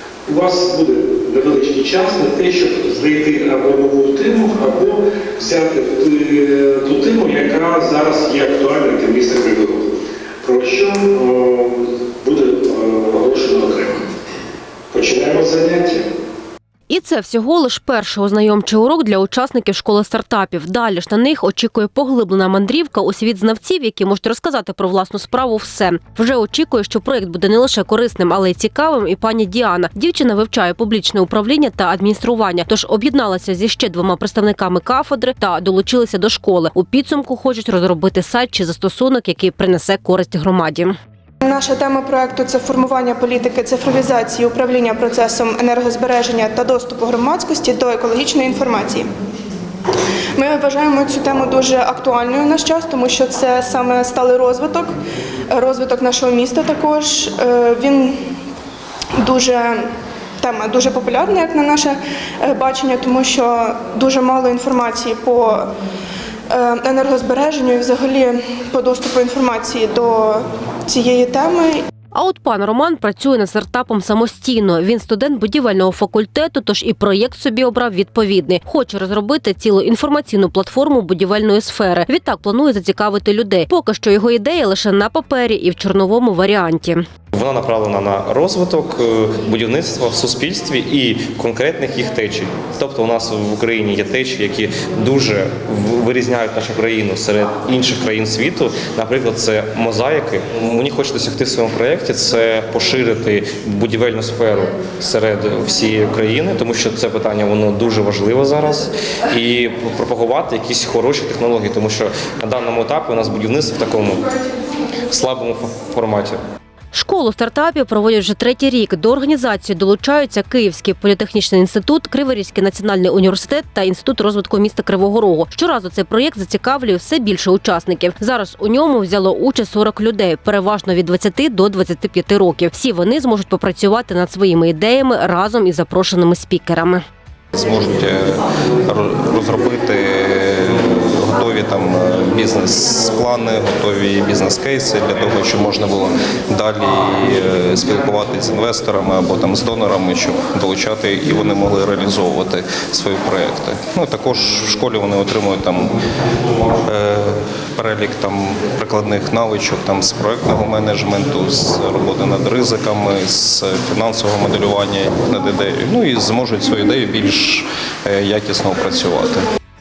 У вас буде невеличкий час на те, щоб знайти або нову тему, або взяти е, ту тему, яка зараз є актуальною для міста Кривий про що о, буде е, оголошено окремо. Починаємо заняття. І це всього лиш перший ознайомчий урок для учасників школи стартапів. Далі ж на них очікує поглиблена мандрівка у світ знавців, які можуть розказати про власну справу все. Вже очікує, що проєкт буде не лише корисним, але й цікавим. І пані Діана. Дівчина вивчає публічне управління та адміністрування, тож об'єдналася зі ще двома представниками кафедри та долучилися до школи. У підсумку хочуть розробити сайт чи застосунок, який принесе користь громаді. Наша тема проекту це формування політики цифровізації, управління процесом енергозбереження та доступу громадськості до екологічної інформації. Ми вважаємо цю тему дуже актуальною в наш час, тому що це саме сталий розвиток, розвиток нашого міста також. Е, Він дуже тема дуже популярна, як на наше е, бачення, тому що дуже мало інформації по енергозбереженню і взагалі по доступу інформації до цієї теми. А от пан Роман працює над стартапом самостійно. Він студент будівельного факультету, тож і проєкт собі обрав відповідний. Хоче розробити цілу інформаційну платформу будівельної сфери. Відтак планує зацікавити людей. Поки що його ідея лише на папері і в чорновому варіанті. Вона направлена на розвиток е, будівництва в суспільстві і конкретних їх течій. Тобто, у нас в Україні є течії, які дуже вирізняють нашу країну серед інших країн світу. Наприклад, це мозаїки. Мені хоче досягти в своєму проєкті це поширити будівельну сферу серед всієї країни, тому що це питання воно дуже важливе зараз, і пропагувати якісь хороші технології, тому що на даному етапі у нас будівництво в такому слабому форматі. Школу стартапів проводять вже третій рік. До організації долучаються Київський політехнічний інститут, Криворізький національний університет та інститут розвитку міста Кривого Рогу. Щоразу цей проєкт зацікавлює все більше учасників. Зараз у ньому взяло участь 40 людей, переважно від 20 до 25 років. Всі вони зможуть попрацювати над своїми ідеями разом із запрошеними спікерами. зможуть е, розробити готові там е, бізнес-плани, готові бізнес-кейси для того, щоб можна було далі е, спілкуватися з інвесторами або там з донорами, щоб долучати і вони могли реалізовувати свої проекти. Ну також в школі вони отримують там е, перелік там прикладних навичок там з проектного менеджменту, з роботи над ризиками, з фінансового моделювання над ідеєю. Ну і зможуть свою ідею більш е, якісно опрацювати.